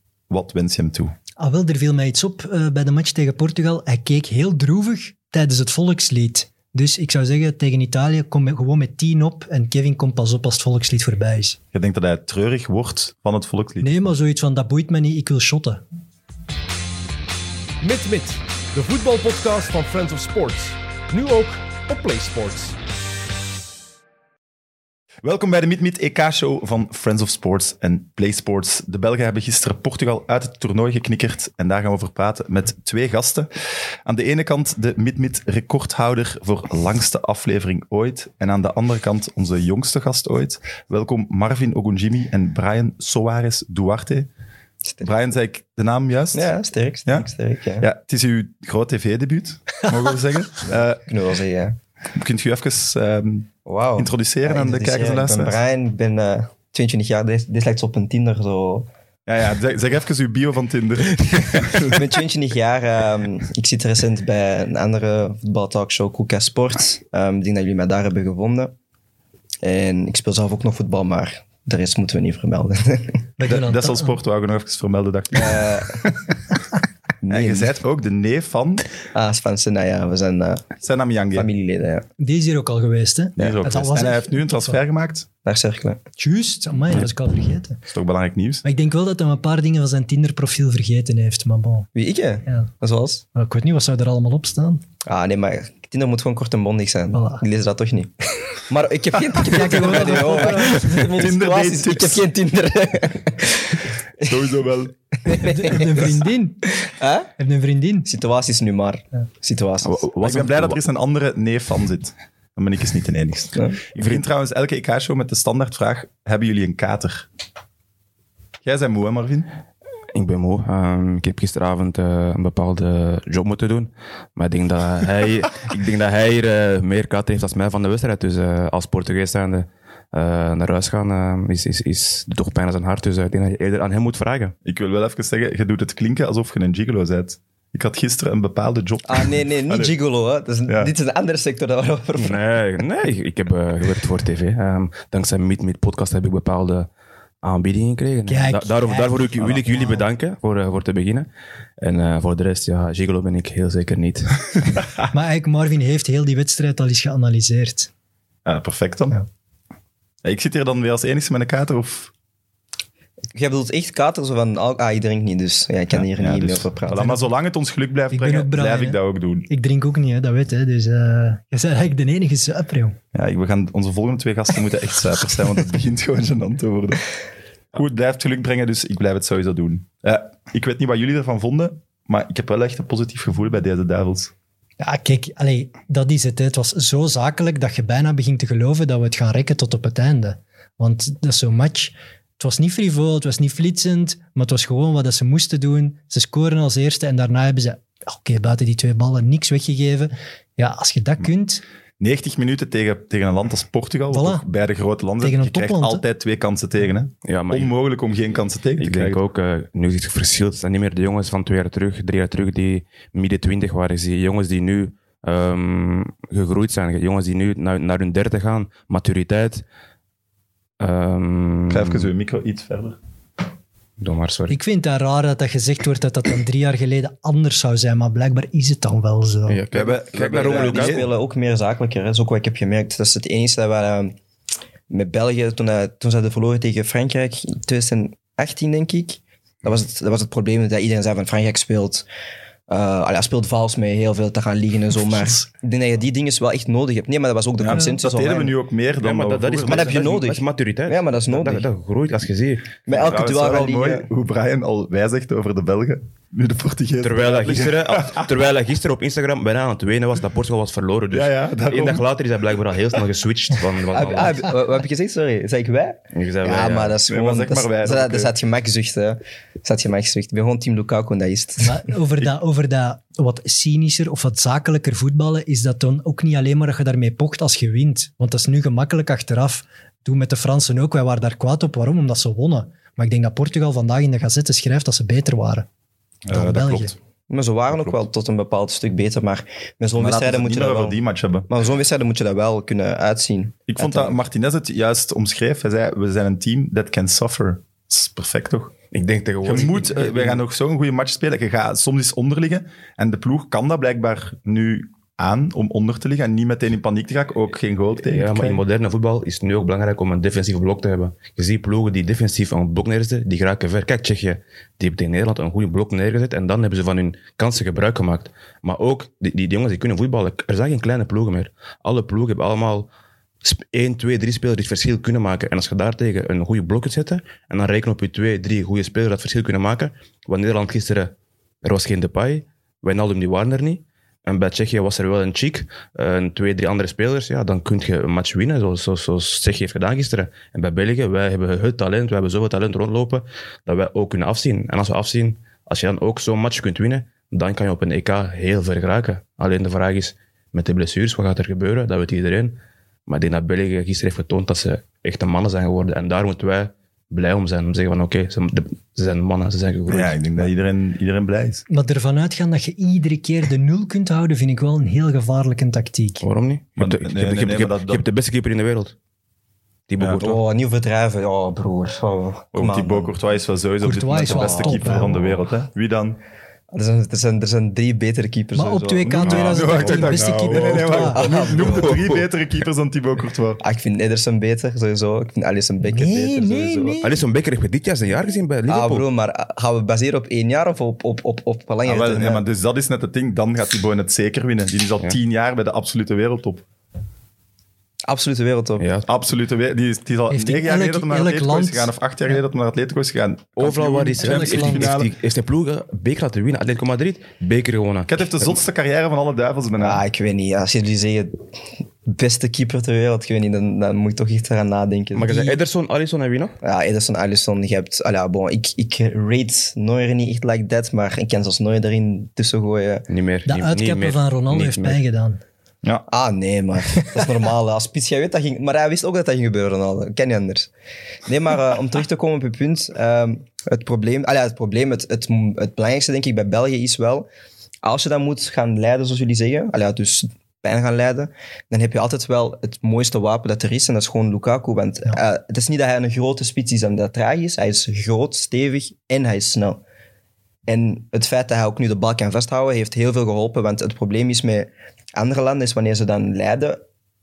Wat wens je hem toe? Ah, wel, er viel mij iets op eh, bij de match tegen Portugal. Hij keek heel droevig tijdens het volkslied. Dus ik zou zeggen, tegen Italië, kom met- gewoon met 10 op en Kevin komt pas op als het volkslied voorbij is. Je denkt dat hij treurig wordt van het volkslied. Nee, maar zoiets van, dat boeit me niet, ik wil shotten. Mit Mit, de voetbalpodcast van Friends of Sports. Nu ook op PlaySports. Welkom bij de Meet-Meet EK-show van Friends of Sports en Play Sports. De Belgen hebben gisteren Portugal uit het toernooi geknikkerd en daar gaan we over praten met twee gasten. Aan de ene kant de Meet-Meet recordhouder voor langste aflevering ooit en aan de andere kant onze jongste gast ooit. Welkom Marvin Ogunjimi en Brian Soares Duarte. Brian, zei ik de naam juist? Ja, sterk, sterk, Ja? sterk. Ja. Ja, het is uw groot tv-debuut, mogen we zeggen. Eh Kunnen we wel zeggen, ja. kunt u even ehm, Wauw. introduceren Ja, aan de dus, kijkers ja, en Ik luisteraars? ben Brian, ik ben eh, 22 jaar, dit dit lijkt op een Tinder zo. Ja, ja, zeg, zeg even uw bio van Tinder. ik ben 22 jaar, ehm, ik zit recent bij een andere voetbaltalkshow, Koeka Sport. Ehm, ik denk dat jullie mij daar hebben gevonden. En ik speel zelf ook nog voetbal, maar de rest moeten we niet vermelden. Wij Dat, kunnen aan dat is ta- al sport, wou ik nog even vermelden. Dacht ik. Eh, en je nee. bent ook de neef van Ah, Spansen, nou ja, we zijn eh, Senam Yang. familieleden, ja. Die is hier ook al geweest, hè? Die is ook Het best. was en hij echt- heeft nu een transfer gemaakt. Daar cirkelen. Juist, amai, dat was ik al vergeten. Dat is toch belangrijk nieuws? Maar ik denk wel dat hij een paar dingen van zijn Tinder-profiel vergeten heeft, maar bon. Wie, ik? hè? Ja. Zoals? Maar ik weet niet, wat zou er allemaal op staan? Ah, nee, maar Tinder moet gewoon kort en bondig zijn. Voilà. Die lezen dat toch niet. Maar ik heb geen, ik heb geen Tinder bij de oh, wacht. Tinder Situaties, date Ik heb tips. geen Tinder. Sowieso wel. Heb je heb je een vriendin? Huh? Heb je een vriendin? Situaties nu maar. Situaties. ik ben blij dat er eens een andere neef van zit. Dan ben ik eens niet de enigste. Ja. Ik begin trouwens elke EK-show met de standaardvraag: Hebben jullie een kater? Jij bent moe, hè, Marvin? Ik ben moe. Ehm, ik heb gisteravond eh, een bepaalde job moeten doen. Maar ik denk dat hij, ik denk dat hij hier eh, meer kat heeft dan mij van de wedstrijd. Dus eh, als Portugees zijnde eh, naar huis gaan, eh, is, is, is toch pijn aan zijn hart. Dus eh, ik denk dat je eerder aan hem moet vragen. Ik wil wel even zeggen: je doet het klinken alsof je een gigolo bent. Ik had gisteren een bepaalde job. Ah, nee, nee, niet Allee. gigolo. Hè. Dat is, Ja. Dit is een andere sector dat we over praten. Nee, nee ik heb eh, gewerkt voor tv. Ehm, dankzij Meet Meet Podcast heb ik bepaalde aanbiedingen gekregen. Kijk, Da- daarover, kijk. daarvoor wil ik, wil ik jullie bedanken voor, eh, voor te beginnen. En eh, voor de rest, ja, Gigolo ben ik heel zeker niet. Maar eigenlijk, Marvin heeft heel die wedstrijd al eens geanalyseerd. Ah, perfect dan. Ja. Ja, ik zit hier dan weer als enigste met een kater. Of... Jij bedoelt echt kater zo van, al- ah, je drinkt niet, dus ja, ik kan hier Ja, niet dus- meer over praten. Voilà, maar zolang het ons geluk blijft Ik ben brengen, ook Brian, blijf ik hè. dat ook doen. Ik drink ook niet, hè, dat weet hè. Dus eh je bent eigenlijk de enige zuiper, jong. Ja, ik- we gaan, onze volgende twee gasten moeten echt zuipers zijn, want het begint gewoon gênant te worden. Goed, het blijft geluk brengen, dus ik blijf het sowieso doen. Eh, ik weet niet wat jullie ervan vonden, maar ik heb wel echt een positief gevoel bij deze duivels. Ja, kijk, allee, dat is het. hè. Het was zo zakelijk dat je bijna begint te geloven dat we het gaan rekken tot op het einde. Want dat is zo'n match. Het was niet frivol, het was niet flitsend, maar het was gewoon wat dat ze moesten doen. Ze scoren als eerste en daarna hebben ze, ah, oké, buiten die twee ballen, niks weggegeven. Ja, als je dat kunt, 90 minuten tegen, tegen een land als Portugal, wat Voilà. toch beide grote landen, Tegen een je krijgt topland, hè? altijd twee kansen tegen. Hè? Ja, maar ik- Onmogelijk om geen kansen tegen te Ik krijgen. denk ook, eh, nu is het verschil. Het zijn niet meer de jongens van twee jaar terug, drie jaar terug, die midden twintig waren. Zie jongens die nu ehm, gegroeid zijn. Jongens die nu naar, naar hun derde gaan. Maturiteit. Ehm Ik ga even uw micro iets verder. Doe maar, sorry. Ik vind het raar dat dat gezegd wordt dat dat dan drie jaar geleden anders zou zijn, maar blijkbaar is het dan wel zo. Ja, We hebben- we hebben- Ja, die Lukaku. spelen ook meer zakelijker. hè. Dat is ook wat ik heb gemerkt. Dat is het enige dat we eh, met België, toen, eh, toen ze hadden verloren tegen Frankrijk in 2018, denk ik. Dat was het, dat was het probleem dat iedereen zei van Frankrijk speelt. eh allee, hij speelt vals mee, heel veel te gaan liggen en zo. Maar ik denk dat je die dingen wel echt nodig hebt. Nee, maar dat was ook de consensus. dat deden we online. nu ook meer dan Ja, maar we dat, dat is, vroeger Maar dat heb je is- nodig. Dat is maturiteit. Ja, maar dat is nodig. Dat, dat groeit als je ziet. Met elke Trouwens, duel wel gaan mooi liggen. hoe Brian al wijzigt over de Belgen, nu de Portugees. Terwijl hij gisteren, af- terwijl hij gisteren op Instagram bijna aan het wenen was dat Portugal was verloren. Dus Ja, ja, daarom. één dag later is hij blijkbaar al heel snel geswitcht. Van, van, Ah, ah, wat, wat heb je gezegd? Sorry, zeg ik wij? Ik zei wij, ja, ja. maar dat is Nee, gewoon... maar zeg dat, is- maar wij, dat dat, is dat, oké. is uit gemakzucht, hè. Dat is uit gemakzucht. Ik ben gewoon team Lukaku en dat is het. Maar over, dat, over dat wat cynischer of wat zakelijker voetballen is dat dan ook niet alleen maar dat je daarmee pocht als je wint. Want dat is nu gemakkelijk achteraf. Doe met de Fransen ook. Wij waren daar kwaad op. Waarom? Omdat ze wonnen. Maar ik denk dat Portugal vandaag in de gazette schrijft dat ze beter waren. Eh, dan dat België. klopt. Maar ze waren ook wel tot een bepaald stuk beter. Maar met zo'n Maar laten we het wedstrijd moet niet je meer dat over wel... die match hebben. Maar met zo'n wedstrijd moet je dat wel kunnen uitzien. Ik vond dat Martinez het juist omschreef. Hij zei, we zijn een team that can suffer. Dat is perfect, toch? Ik denk tegenwoordig... Je moet, eh, wij gaan nog zo'n goede match spelen. Je gaat soms eens onderliggen. En de ploeg kan dat blijkbaar nu aan om onder te liggen en niet meteen in paniek te raken. Ook geen goal tegen. Ja, te maar in krijgen. moderne voetbal is het nu ook belangrijk om een defensief blok te hebben. Je ziet ploegen die defensief een blok neerzetten, die geraken ver. Kijk, Tsjechië, die hebben tegen Nederland een goede blok neergezet en dan hebben ze van hun kansen gebruik gemaakt. Maar ook, die, die, die jongens die kunnen voetballen, er zijn geen kleine ploegen meer. Alle ploegen hebben allemaal sp- één, twee, drie spelers die het verschil kunnen maken. En als je daartegen een goede blok kunt zetten en dan rekenen op je twee, drie goede spelers dat verschil kunnen maken, want Nederland gisteren, er was geen Depay, Wijnaldum die waren er niet. En bij Tsjechië was er wel een chic, en twee, drie andere spelers. Ja, dan kun je een match winnen, zoals, zoals, zoals Tsjechië heeft gedaan gisteren. En bij België, wij hebben het talent, wij hebben zoveel talent rondlopen, dat wij ook kunnen afzien. En als we afzien, als je dan ook zo'n match kunt winnen, dan kan je op een EK heel ver geraken. Alleen de vraag is, met de blessures, wat gaat er gebeuren? Dat weet iedereen. Maar ik denk dat België gisteren heeft getoond dat ze echte mannen zijn geworden. En daar moeten wij blij om zijn. Om te zeggen van, oké, ze, de- ze zijn mannen, ze zijn gegroeid. ja, ik denk dat iedereen, iedereen blij is. Maar ervan uitgaan dat je iedere keer de nul kunt houden, vind ik wel een heel gevaarlijke tactiek. Oh, Waarom niet? Je Maar hebt de- nee, je nee, hebt- je nee, hebt- maar dat- je hebt de beste keeper in de wereld. Die behoort toch? Oh, niet overdrijven. Oh, broer. Oh, kom Ook die aan, Bo man. Courtois is wel sowieso op dit Courtois moment is de wel beste top, keeper hè. van de wereld. Hè? Wie dan? Er zijn, er, zijn, er zijn drie betere keepers. Maar op sowieso. 2K Ah, Nou, ik 2018, denk dat- beste keeper. Nee, nee, nee, Courtois. wacht. Noem- Noem de drie betere keepers dan Thibaut Courtois. Ah, ik vind Ederson beter, sowieso. Ik vind Alisson Becker Nee, beter, nee, sowieso. nee. Alisson Becker heeft dit jaar zijn jaar gezien bij Ah, Liverpool. bro, maar ah, gaan we baseren op één jaar of op, op, op, op langere Ah, wel, ja, termijn? maar dus dat is net het ding. Dan gaat Thibaut het zeker winnen. Die is al tien jaar bij de absolute wereldtop. Absolute wereldtop. ja, Absolute we- Die is, die is al Heeft hij negen jaar geleden dat elk- hij naar elk Atletico is land- gegaan. Of acht jaar geleden dat hij naar Atletico is gegaan. overal waar hij is, Kampioen, elk heeft, land. heeft, heeft, finale. die- heeft zijn ploegen Beker laten winnen. Atletico Madrid, Beker gewonnen. Ket heeft de zotste carrière van alle duivels bijna. Ah, ik weet niet. Als jullie zeggen beste keeper ter wereld, ik weet niet, dan, dan moet ik toch echt eraan nadenken. Maar je zei Die- Ederson, Alisson en wie nog? Ja, Ederson, Alisson, je hebt... ah ja, bon, ik, ik rate Neuer niet echt like that, maar ik kan zelfs Neuer erin tussen gooien. Niet meer. Dat niet, niet meer, uitkappen van Ronaldo niet heeft meer. pijn gedaan. ja. Ah, nee, maar dat is normaal. hè. Als spits, jij weet dat ging... Maar hij wist ook dat dat ging gebeuren, Ronaldo. Kan niet anders. Nee, maar eh, om terug te komen op je punt. ehm, het probleem... ah ja, het probleem, het, het, het belangrijkste denk ik bij België is wel... Als je dan moet gaan leiden, zoals jullie zeggen... ah ja, dus pijn gaan leiden, dan heb je altijd wel het mooiste wapen dat er is. En dat is gewoon Lukaku. Want eh, het is niet dat hij een grote spits is en dat traag is. Hij is groot, stevig en hij is snel. En het feit dat hij ook nu de bal kan vasthouden, heeft heel veel geholpen. Want het probleem is met andere landen, is wanneer ze dan leiden